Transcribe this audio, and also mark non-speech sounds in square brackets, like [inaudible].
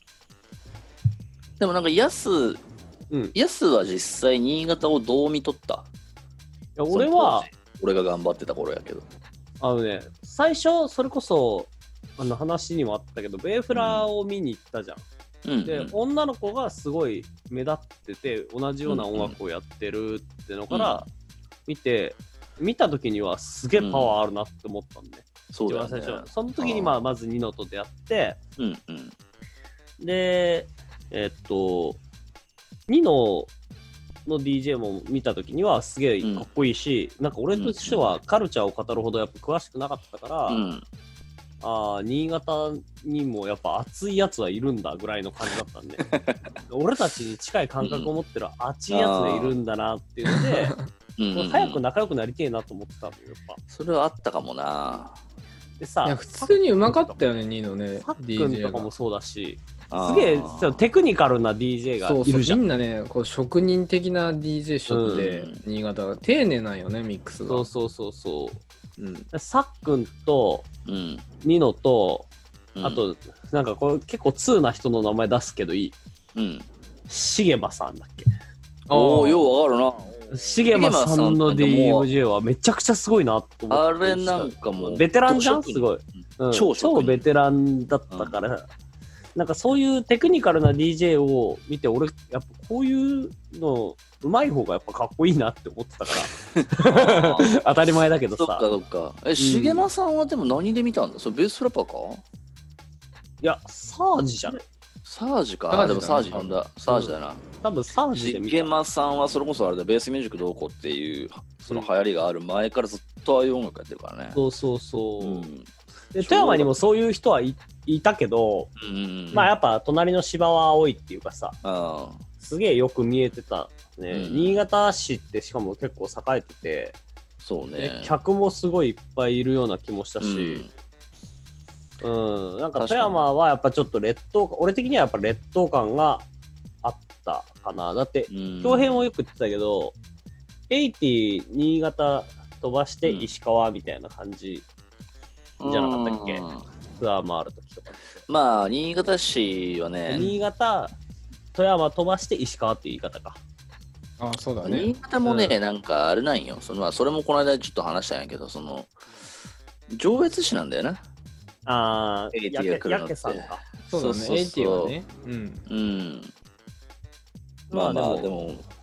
でもなんか、やす、うんやすは実際、新潟をどう見とったや俺は、俺が頑張ってた頃やけど。あのね、最初、それこそ、あの話にもあったけど、ベーフラーを見に行ったじゃん。うん、うん。で、女の子がすごい目立ってて、同じような音楽をやってるってのから見て、見た時にはすげえパワーあるなって思ったんで、そう一だよ番ね最初。その時に、まあ、まずニノと出会って、うんうん。で、えっと、ニノの DJ も見たときにはすげえかっこいいし、なんか俺としてはカルチャーを語るほどやっぱ詳しくなかったから、うん。あー新潟にもやっぱ熱いやつはいるんだぐらいの感じだったん [laughs] で、俺たちに近い感覚を持ってる熱いやつがいるんだなっていうので、うんうんもう [laughs] 早く仲良くなりてえなと思ってたのよ、やっぱ。それはあったかもな。でさいや、、普通にうまかったよね、ニーのねさっ、くん DJ とかがも。そうだし、あーすげえそうテクニカルな DJ がそういそうるじゃんみ。んなね、こう職人的な DJ ショットで、うん新潟が丁寧なんよね、ミックスが。そうそうそうそう。うんさっくんとうん。ニノと、うんあ、と、なんかこれ結構通な人の名前出すけどいい。うん。シゲマさんだっおお、ようわかるけ。な。シゲマさんのシゲマさんってもう DMJ はめちゃくちゃすごいなと思あって。れなんかもう。ベテランじゃん超職人すごい。うん超職人超ベテランだったから、なんかそういうテクニカルな DJ を見て、俺、やっぱこういうの、うまい方がやっぱかっこいいなって思ってた [laughs] から。あー当たり前だけどそっかさ。そっか。え、しげまさんはでも何で見たんだそれベースラッパーかいや、サージじゃん。サージか。サージだねあでもサージ呼んだ。サージだな。多分サージしで見げた。まさんはそれこそあれだ、ベースミュージックどうこうっていう、その流行りがある前からずっとああいう音楽やってるからね。そうそうそう。うん。で富山にもそういう人はいいたけど、うん。まあやっぱ隣の芝は青いっていうかさあすげえよく見えてたね、うん新潟市ってしかも結構栄えてて、ーそうねで。客もすごいいっぱいいるような気もしたし、うんなん確かかに富山はやっぱちょっと劣等感俺的にはやっぱ劣等感があったかなだってうん、京編をよく言ってたけど、80新潟飛ばして石川みたいな感じ、じゃなかったっけうんツアー回る時とかってまあ、新潟市はね、新潟、富山飛ばして石川っていう言い方か。あ、そうだね新。潟もね、うなんかあれなんよ。そのまあ、それもこの間ちょっと話したんやけど、その、上越市なんだよな。ああ、 AT が来やけるのやけさんか。そうだそうそうね。そう80はね。うん。うん。まあままああ、ででもも、